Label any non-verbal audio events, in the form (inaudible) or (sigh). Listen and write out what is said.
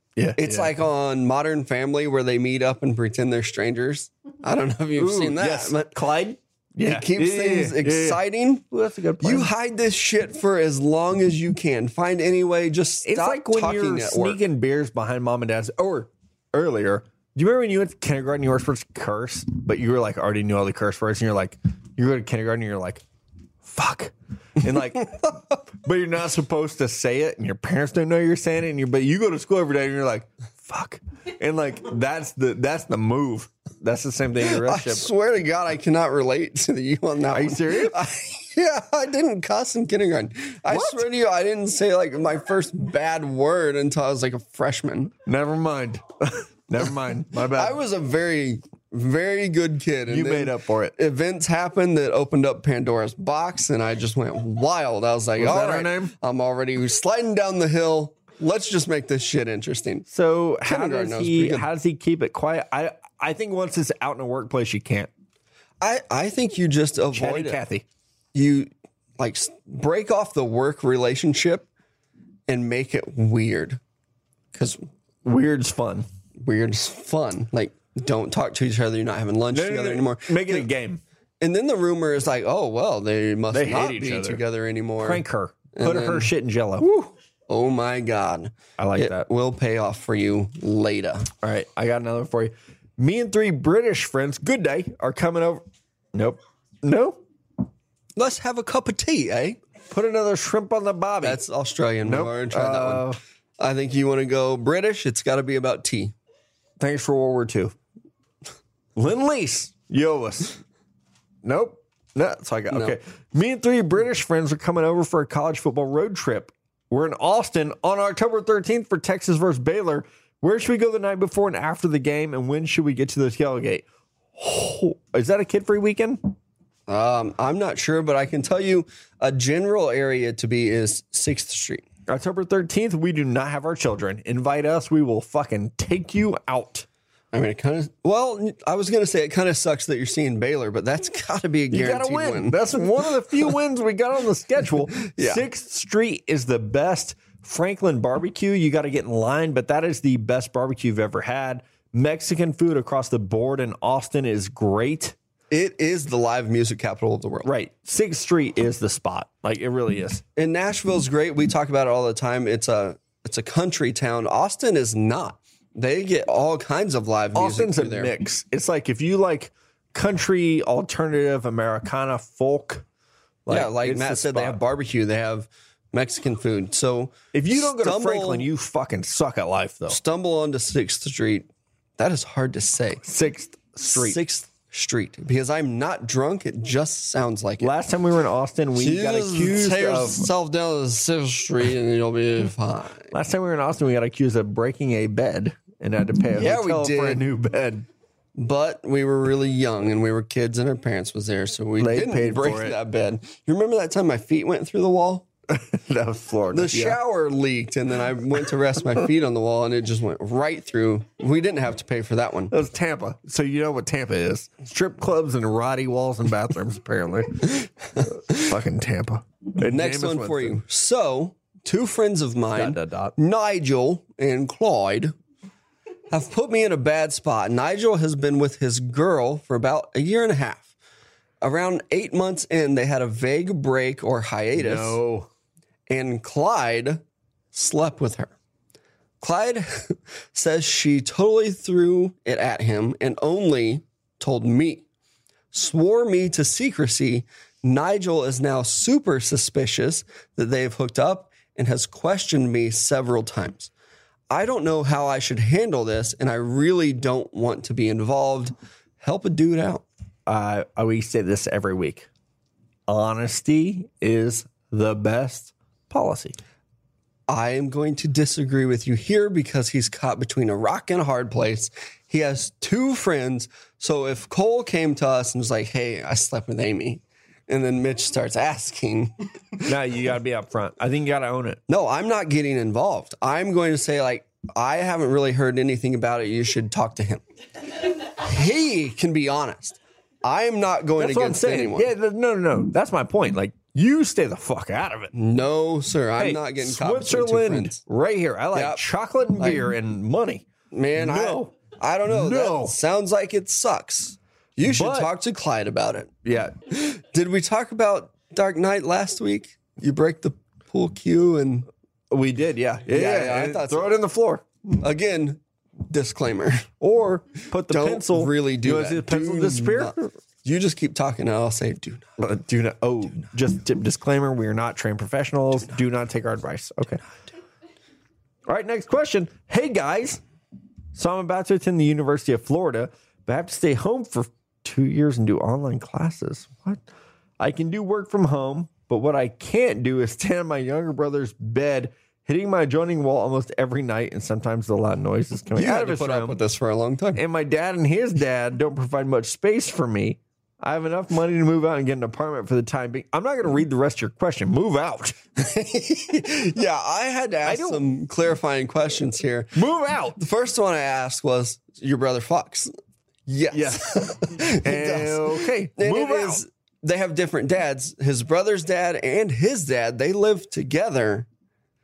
Yeah, It's yeah. like on Modern Family where they meet up and pretend they're strangers. I don't know if you've Ooh, seen that, yes. but Clyde. Yeah. It keeps Yeah, yeah, things yeah, yeah. exciting. Ooh, that's a good You hide this shit for as long as you can. Find any way. Just stop It's like when talking you're at work. sneaking beers behind mom and dad's, or earlier. Do you remember when you went to kindergarten? You were supposed to curse, but you were like already knew all the curse words, and you're like, you go to kindergarten, and you're like, fuck, and like, (laughs) but you're not supposed to say it, and your parents don't know you're saying it, and you're but you go to school every day, and you're like, fuck, and like that's the that's the move. That's the same thing in (laughs) your I relationship. swear to God, I cannot relate to you on that. Are you one. serious? (laughs) I, yeah, I didn't cuss in kindergarten. I swear to you, I didn't say like my first bad word until I was like a freshman. Never mind. (laughs) Never mind. My bad. I was a very, very good kid. And you then made up for it. Events happened that opened up Pandora's box, and I just went wild. I was like, Was all that her right, name? I'm already sliding down the hill. Let's just make this shit interesting. So how Kindergarten, does that was he pretty good. how does he keep it quiet? I I think once it's out in a workplace, you can't. I, I think you just Chatty avoid it. Cathy. you like s- break off the work relationship and make it weird because Weird's fun. weird's fun like don't talk to each other you're not having lunch together anymore Make it a game. and then the rumor is like oh well they must They hate not each be other. together anymore Prank her. Put then- her shit in jello. oh my god I like it that. will pay off for you later All right, I got another one for you. Me and three British friends, good day, are coming over. Nope. No. let's have a cup of tea eh Put another shrimp on the bobby. that's australian we've already tried that Uh, one i think you want to go british it's got to be about tea Thanks for World War II. Lend lease. Yo us. Nope. No, that's all I got. Okay. Me and three British friends are coming over for a college football road trip. We're in Austin on October 13th for Texas versus Baylor. Where should we go the night before and after the game? And when should we get to the tailgate? Oh, is that a kid free weekend? Um, I'm not sure, but I can tell you a general area to be is Sixth Street. October 13th, we do not have our children. Invite us. We will fucking take you out. I mean, it kind of. Well, I was gonna say it kind of sucks that you're seeing Baylor, but that's (laughs) got to be a You gotta guaranteed win. win. That's one of the few wins we got on the schedule. (laughs) Yeah. Sixth Street is the best Franklin barbecue. You got to get in line, but that is the best barbecue you've ever had. Mexican food across the board in Austin is great. It is the live music capital of the world. Right. Sixth Street is the spot. Like it really is. And Nashville's great. We talk about it all the time. It's a it's a country town. Austin is not. They get all kinds of live music Austin's a through there. mix. It's like if you like country, alternative, Americana, folk. yeah, like it's the Matt said, they spot. have barbecue. They have Mexican food. So If you don't go to stumble- Franklin, you fucking suck at life, though. stumble onto Sixth Street. That is hard to say. Sixth Street. Sixth Street because I'm not drunk. It just sounds like it. Last time we were in Austin, we got accused of. yourself down to Sixth Street and you'll be fine. Last time we were in Austin, we got accused of breaking a bed and had to pay a Yeah, we hotel for a did. new bed. (laughs) But we were really young and we were kids and our parents was there, so we They didn't paid break for it. that bed. You remember that time my feet went through the wall? that was Florida. The Yeah. shower leaked and then I went to rest my feet on the wall and it just went right through. We didn't have to pay for that one. That was Tampa. So you know what Tampa is? Strip clubs and roddy walls and (laughs) bathrooms. apparently, fucking Tampa. And Next Jameis one for Winston. you. So, two friends of mine. Dot, dot, dot. Nigel and Clyde have put me in a bad spot. Nigel has been with his girl for about a year and a half. Around eight months in, they had a vague break or hiatus, No, and Clyde slept with her. Clyde (laughs) says she totally threw it at him and only told me, swore me to secrecy. Nigel is now super suspicious that they've hooked up and has questioned me several times. I don't know how I should handle this, and I really don't want to be involved. Help a dude out. uh, we say this every week. Honesty is the best policy. I am going to disagree with you here because he's caught between a rock and a hard place. He has two friends. So if Cole came to us and was like, hey, I slept with Amy, and then Mitch starts asking, (laughs) No, you got to be up front. I think you got to own it. no, I'm not getting involved. I'm going to say, like, I haven't really heard anything about it. You should talk to him. (laughs) he can be honest. I am not going That's what I'm against saying. anyone. Yeah, th- no, no, no. That's my point. Like, you stay the fuck out of it. No, sir. I'm Hey, not getting caught between two Switzerland friends. right here. I like Yep. chocolate and beer and money. Man, No. I, I don't know. No. That sounds like it sucks. You should But- talk to Clyde about it. Yeah, Did we talk about Dark Knight last week? You break the pool cue and we did. Yeah, yeah. Yeah, yeah, yeah, I And thought throw so. it in the floor again, disclaimer. or put the Don't pencil. really do You know, that. see the pencil Do disappear? not- You just keep talking and I'll say do not. Uh, Do not. Oh, just tip disclaimer: we are not trained professionals. Do not, take our advice. Okay. All right. Next question. Hey guys, so I'm about to attend the University of Florida, but I have to stay home for two years and do online classes. What? I can do work from home, but what I can't do is (laughs) stand on my younger brother's bed, hitting my adjoining wall almost every night, and sometimes the loud noises coming You out had of to his put room up with this for a long (laughs) time. and my dad and his dad don't provide much space for me. I have enough money to move out and get an apartment for the time being. I'm not going to read the rest of your question. Move out. (laughs) yeah, I had to ask don't- some clarifying questions here. Move out. (laughs) The first one I asked was your brother fucks. Yes. (laughs) He does. (laughs) Okay. And Move it out. is- they have different dads. His brother's dad and his dad, they live together.